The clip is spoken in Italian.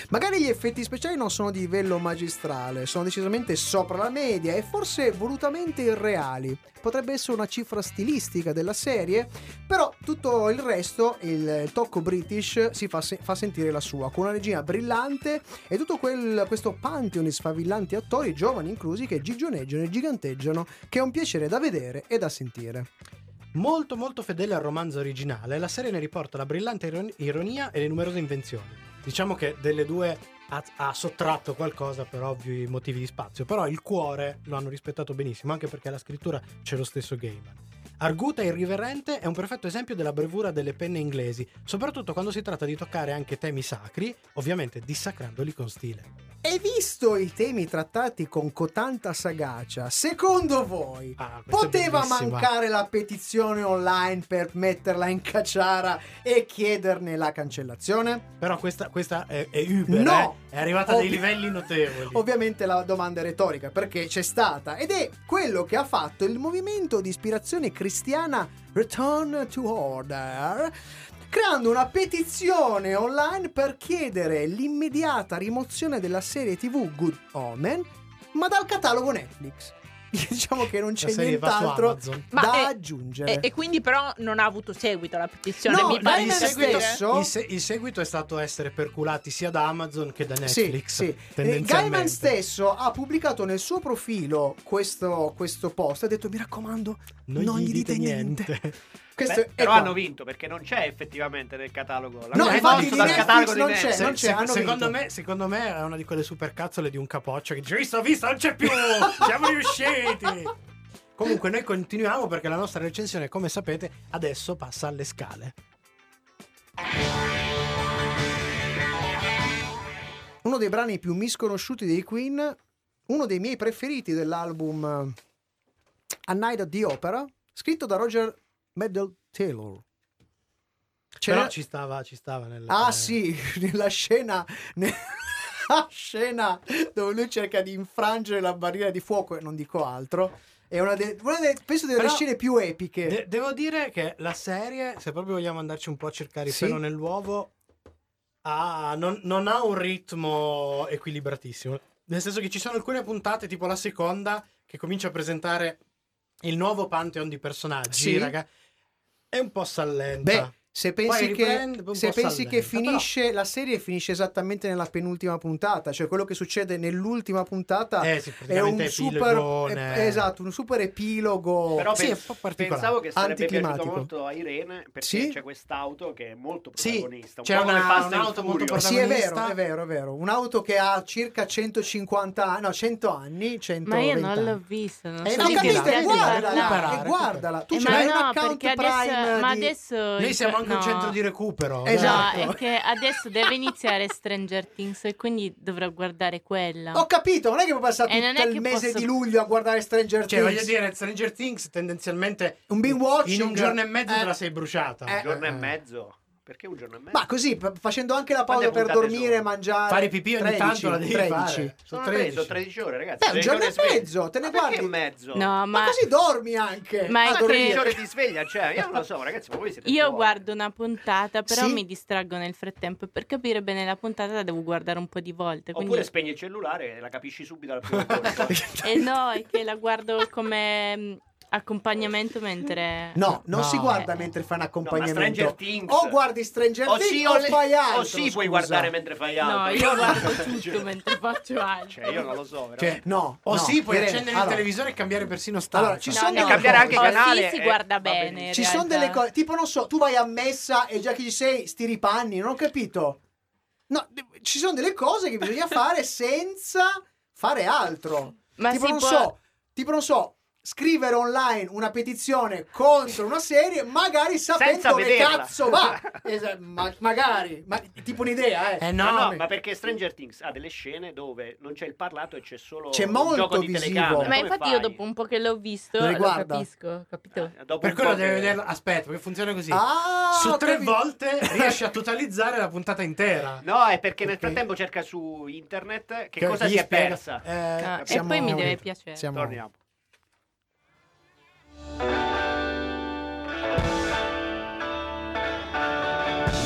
Magari gli effetti speciali non sono di livello magistrale, sono decisamente sopra la media e forse volutamente irreali. Potrebbe essere una cifra stilistica della serie, però tutto il resto, il tocco british, si fa, se- fa sentire la sua, con una regina brillante e tutto quel, questo pantheon di sfavillanti attori, giovani inclusi, che gigioneggiano e giganteggiano, che è un piacere da vedere e da sentire. Molto molto fedele al romanzo originale, la serie ne riporta la brillante iron- ironia e le numerose invenzioni. Diciamo che delle due ha, ha sottratto qualcosa per ovvi motivi di spazio, però il cuore lo hanno rispettato benissimo, anche perché alla scrittura c'è lo stesso Gaiman. Arguta e irriverente è un perfetto esempio della brevura delle penne inglesi, soprattutto quando si tratta di toccare anche temi sacri, ovviamente dissacrandoli con stile. E visto i temi trattati con cotanta sagacia, secondo voi questa Ah, è eh. poteva bellissima. mancare la petizione online per metterla in cacciara e chiederne la cancellazione? Però questa, questa è, è Uber, No! eh. è arrivata a dei Ovvi- livelli notevoli. Ovviamente la domanda è retorica perché c'è stata ed è quello che ha fatto il movimento di ispirazione cristiana Return to Order creando una petizione online per chiedere l'immediata rimozione della serie tv Good Omen ma dal catalogo Netflix. Diciamo che non c'è La serie va su nient'altro Amazon. Ma da è- aggiungere. E, e quindi però non ha avuto seguito la petizione. No, mi ma pare il di seguito capire. so- Il, se- il seguito è stato essere perculati sia da Amazon che da Netflix. Sì, sì. Eh, Tendenzialmente. Gaiman stesso ha pubblicato nel suo profilo questo, questo post e ha detto mi raccomando non, gli, dite, niente. Questo Beh, è però qua. hanno vinto perché non c'è effettivamente nel catalogo. L'hanno No, infatti tolto di dal Netflix catalogo non di c'è, Netflix. Eh, non c'è, hanno secondo, vinto. me, secondo me è una di quelle supercazzole di un capoccio che dice visto, visto, non c'è più, siamo riusciti. Comunque noi continuiamo perché la nostra recensione, come sapete, adesso passa alle scale. Uno dei brani più misconosciuti dei Queen, uno dei miei preferiti dell'album eh, A Night at the Opera, scritto da Roger Meddle Taylor. C'è- Però ci eh. stava, ci stava nel... Ah sì, nella scena... nella scena dove lui cerca di infrangere la barriera di fuoco e non dico altro. È una, de- una de- penso delle Però- scene più epiche. De- devo dire che la serie, se proprio vogliamo andarci un po' a cercare il Sì. pelo nell'uovo, ha- non, non ha un ritmo equilibratissimo. Nel senso che ci sono alcune puntate, tipo la seconda, che comincia a presentare il nuovo pantheon di personaggi, Sì. raga. È un po' sallenta. Beh, se Ah. Poi pensi, riprende, che, poi un se po' pensi che sallenta, però- finisce la serie finisce esattamente nella penultima puntata, cioè quello che succede nell'ultima puntata Eh sì, è un praticamente super epilogone. è- esatto, un super epilogo. Però Sì, pe- è un po' particolare. pensavo che sarebbe piaciuto Anticlimatico. molto a Irene perché Sì? c'è quest'auto che è molto Sì, protagonista. c'è un po' una- come Fast and un'auto molto Furious. Sì, è vero, protagonista. è vero, è vero. Un'auto che ha circa 150 anni, no, 100 anni, 120 Ma io non l'ho anni. vista. Non Eh, so no, di che capito, stiate parlando. guardala, recuperare. e guardala. Tu Eh, ce ma l'hai un no, account perché adesso, Prime ma di- adesso Noi siamo anche no. Eh, un centro di recupero. dai. Esatto. No, è che adesso deve iniziare Stranger Things e quindi dovrò guardare quella. Ho capito, non è che puoi passare E Eh, non tutto è il che mese posso- di luglio a guardare Stranger Cioè, voglio Things. dire, Stranger Things tendenzialmente Un binge watching. in un giorno e mezzo te Eh. la sei bruciata. Eh. Un giorno e mezzo. Perché un giorno e mezzo? Ma così, p- facendo anche la Quante pausa per puntate dormire e sono? mangiare. Fare pipì ogni 13, tanto la devi 13. fare. sono Sono 13. 13. sono 13 ore, ragazzi. Beh, un giorno e mezzo, te ne guardi. guardi. Perché mezzo? Ah, No, Ma ma così dormi anche. Ma a è che- dormire. 13 ore di sveglia, cioè, io non lo so, ragazzi, ma voi siete io fuori. guardo una puntata, però Sì? mi distraggo nel frattempo. Per capire bene la puntata la devo guardare un po' di volte. Quindi... Oppure spegni il cellulare e la capisci subito al primo colpo. Eh no, è che la guardo come mm, accompagnamento mentre... No, non No. si guarda Eh. mentre fa un No, ma accompagnamento. Stranger Things. o guardi Stranger O Things sì, Certo, o, le- fai altro. o sì, scusa. puoi guardare mentre fai altro. Eh, No, io guardo tutto Cioè, mentre faccio altro. Cioè, io non lo so, veramente. Cioè, No, o no, sì, puoi Irene, accendere il allora, televisore e cambiare persino stanza. Allora, ci No, sono no, delle E cambiare anche cose- così canale, si eh, guarda va bene. bene. in Ci sono realtà. delle cose, tipo non so, tu vai a messa e già che ci sei stiri i panni, non ho capito. No, de- ci sono delle cose che bisogna fare senza fare altro. Ma tipo, si non può- so, tipo non so, scrivere online una petizione contro una serie, magari sapendo Senza dove vederla. cazzo va. Esa- ma- magari, ma- tipo un'idea, eh. Eh No, no, no, ma perché Stranger Things ha delle scene dove non c'è il parlato e c'è solo C'è un molto gioco di visivo. telecamera. Ma Come infatti fai? io dopo un po' che l'ho visto Lo lo, riguarda. capisco, capito? Eh, dopo per un quello po' devi che- vederlo. Aspetta, perché funziona così. Ah, Su ho tre capito. volte riesci a totalizzare la puntata intera. No, è perché nel Ok. frattempo cerca su internet che, Che cosa gli si è spiega- persa. Eh, Ah, e siamo- poi mi deve piacere. Siamo- Torniamo.